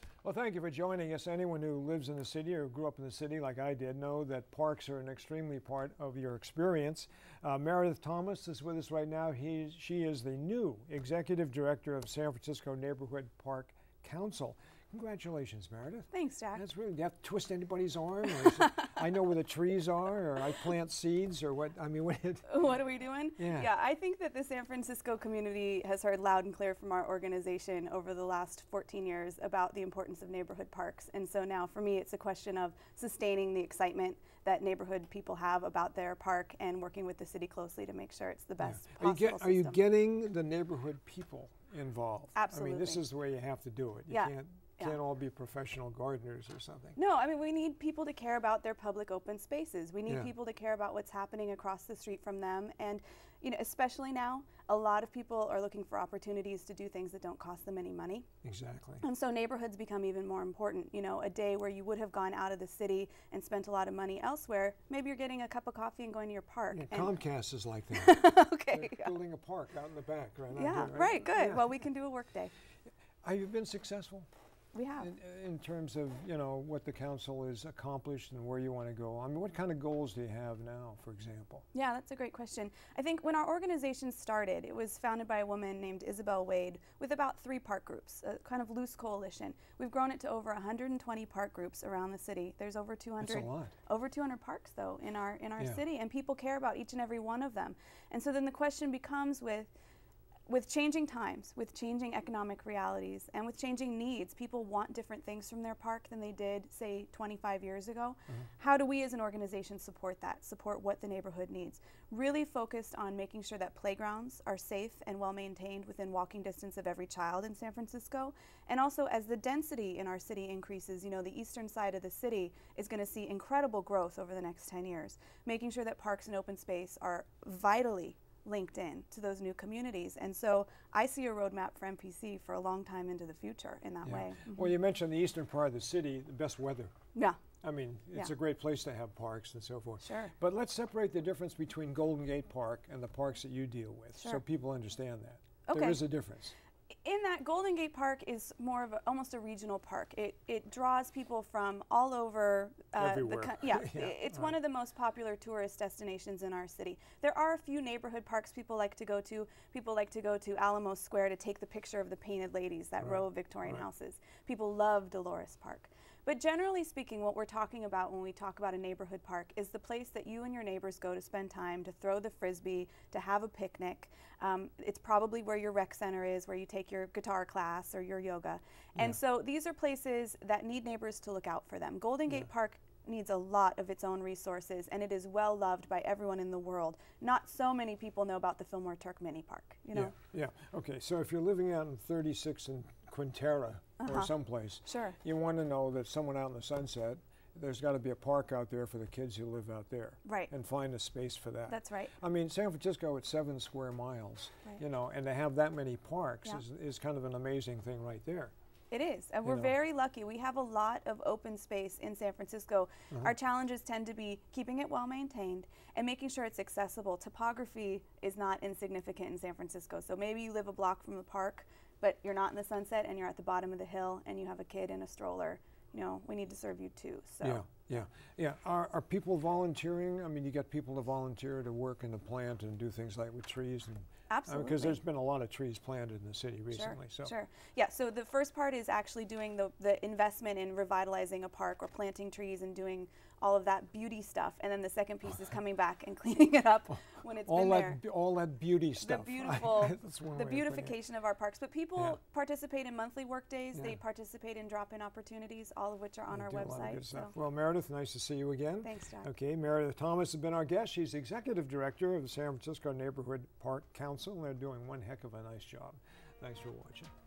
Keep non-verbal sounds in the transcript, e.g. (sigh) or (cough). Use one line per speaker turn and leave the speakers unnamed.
Well, thank you for joining us. Anyone who lives in the city or grew up in the city like I did know that parks are an extremely part of your experience. Uh, Meredith Thomas is with us right now. He, she is the new executive director of San Francisco Neighborhood Park Council. Congratulations, Meredith.
Thanks, Jack.
That's really, do you have to twist anybody's arm? Or (laughs) I know where the trees are, or I plant seeds, or what? I mean, what? (laughs)
What are we doing?
Yeah.
Yeah, I think that the San Francisco community has heard loud and clear from our organization over the last 14 years about the importance of neighborhood parks. And so now for me, it's a question of sustaining the excitement that neighborhood people have about their park and working with the city closely to make sure it's the best
Are you, get, are you getting the neighborhood people involved? Absolutely. I mean, this is the way you have to do it. You
Yeah,
can't,
yeah.
can't all be professional gardeners or something.
No, I mean, we need people to care about their public open spaces. We need
Yeah.
people to care about what's happening across the street from them. And, you know, especially now, a lot of people are looking for opportunities to do things that don't cost them any money.
Exactly.
And so neighborhoods become even more important. You know, a day where you would have gone out of the city and spent a lot of money elsewhere, maybe you're getting a cup of coffee and going to your park.
Yeah, Comcast is like that. (laughs)
okay.
They're building a park out in the back, right?
Yeah,
here,
right, good.
Yeah.
Well, we can do a work day.
Have you been successful
We have.
in, in terms of you know what the council has accomplished and where you want to go? I mean, what kind of goals do you have now, for example?
Yeah, that's a great question. I think when our organization started, it was founded by a woman named Isabel Wade with about three park groups, a kind of loose coalition. We've grown it to over 120 park groups around the city. There's over 200
lot.
over 200 parks though in our in our
Yeah.
city and people care about each and every one of them. And so then the question becomes with with changing times, with changing economic realities, and with changing needs, people want different things from their park than they did, say, 25 years ago. Mm-hmm. How do we as an organization support that, support what the neighborhood needs? Really focused on making sure that playgrounds are safe and well maintained within walking distance of every child in San Francisco. And also, as the density in our city increases, you know, the eastern side of the city is going to see incredible growth over the next 10 years. Making sure that parks and open space are vitally linked in to those new communities. And so I see a roadmap for NPC for a long time into the future in that
Yeah.
way.
Well, mm-hmm. you mentioned the eastern part of the city, the best weather.
Yeah,
I mean, it's
Yeah.
a great place to have parks and so forth.
Sure.
But let's separate the difference between Golden Gate Park and the parks that you deal with, so people understand that.
Okay.
There is a difference.
In that Golden Gate Park is more of a, almost a regional park. It, it draws people from all over. Uh,
Everywhere.
The, yeah, (laughs)
Yeah,
it's one of the most popular tourist destinations in our city. There are a few neighborhood parks people like to go to. People like to go to Alamo Square to take the picture of the painted ladies, that row of Victorian
right.
houses. People love Dolores Park. But generally speaking, what we're talking about when we talk about a neighborhood park is the place that you and your neighbors go to spend time, to throw the frisbee, to have a picnic. Um, it's probably where your rec center is, where you take your guitar class or your yoga. And so these are places that need neighbors to look out for them. Golden Gate Park needs a lot of its own resources and it is well loved by everyone in the world. Not so many people know about the Fillmore Turk Mini Park, you know?
Yeah, yeah. Okay, so if you're living out in 36 in Quintara or someplace,
Uh-huh. Sure.
you want to know that someone out in the sunset, there's got to be a park out there for the kids who live out there.
Right.
And find a space for that.
That's right.
I mean, San Francisco, it's seven square miles,
Right.
you know, and to have that many parks
Yeah.
is, is kind of an amazing thing right there.
It is, and we're
know.
very lucky. We have a lot of open space in San Francisco.
Uh-huh.
Our challenges tend to be keeping it well maintained and making sure it's accessible. Topography is not insignificant in San Francisco. So maybe you live a block from the park, but you're not in the sunset and you're at the bottom of the hill and you have a kid in a stroller. You know, we need to serve you too. So
Yeah, yeah, yeah. Are, are people volunteering? I mean, you get people to volunteer to work in the plant and do things like with trees and Because
Absolutely.
there's been a lot of trees planted in the city recently.
Sure,
so
sure. Yeah, so the first part is actually doing the, the investment in revitalizing a park or planting trees and doing all of that beauty stuff. And then the second piece is coming back and (laughs) cleaning it up oh. When it's
all
been
that
there.
all that beauty
The (laughs) beautiful, (laughs) the
way of putting it.
beautification of our parks. But people
Yeah.
participate in monthly work days.
Yeah.
They participate in drop-in opportunities, all of which are on our
do a lot of
website. so-
Well, Meredith, nice to see you again.
Thanks.
Okay, Meredith Thomas has been our guest. She's the executive director of the San Francisco Neighborhood Park Council. They're doing one heck of a nice job. Thanks for watching.